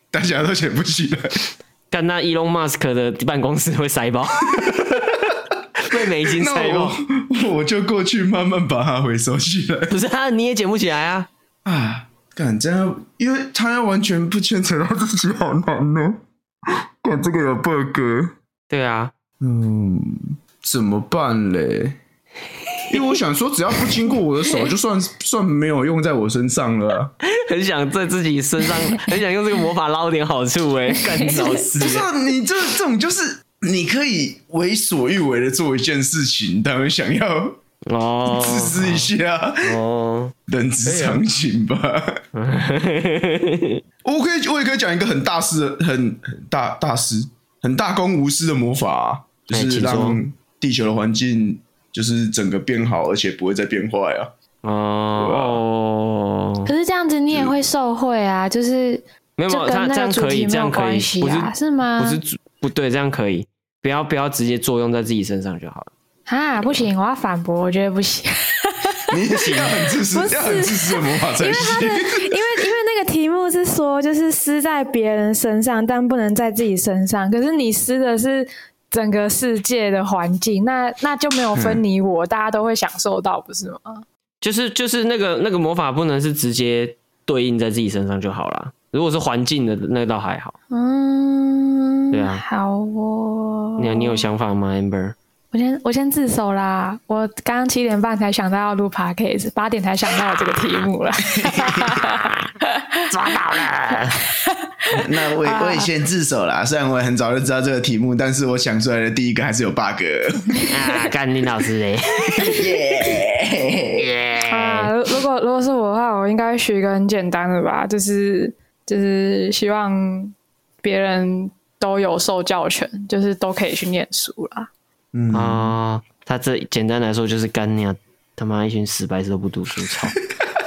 大家都捡不 起来。干那 Elon Musk 的办公室会 塞爆，被美金塞那爆我。 我就过去慢慢把它回收起来不是啊，你也捡不起来啊。啊！干这样，因为它要完全不牵扯到自己，好难哦。 干这个有 bug，对啊，嗯，怎么办嘞？因为我想说，只要不经过我的手，就算算没有用在我身上了啊、很想在自己 身上，很想用这个魔法捞点好处哎、干你老师 不是、啊、你这这种就是你可以为所欲为的做一件事情，他们想要哦自私一下，哦，人之常情吧。我可以，我也可以讲一个很大师的、很很大大师、很大公无私的魔法啊、就哎是请说让地球的环境就是整个变好，而且不会再变坏啊。哦哦，可是这样子你也会受贿啊，就是没有没就有，跟他那这样个主可以，题这没有样可以，关系不是啊，是吗？不是主不对，这样可以，不要不要直接作用在自己身上就好了。啊，不行，我要反驳，我觉得不行，你要很自私不，是要很自私的魔法才行。因为因为那个题目是说，就是施在别人身上，但不能在自己身上。可是你施的是整个世界的环境，那那就没有分你我，嗯大家都会享受到，不是吗？就是就是那个那个魔法不能是直接对应在自己身上就好啦。如果是环境的那倒还好。嗯，对啊好哦。你你有想法吗，Amber？我先我先自首啦！我刚刚七点半才想到要录 podcast，八点才想到有这个题目了。抓到了。那我也啊我也先自首啦，虽然我很早就知道这个题目，但是我想出来的第一个还是有 bug。啊，干林老师嘞！ 耶啊，如如果如果是我的话，我应该会许一个很简单的吧，就是就是希望别人都有受教权，就是都可以去念书啦。啊！他这简单来说就是干你啊！他妈一群死白痴都不读书，操！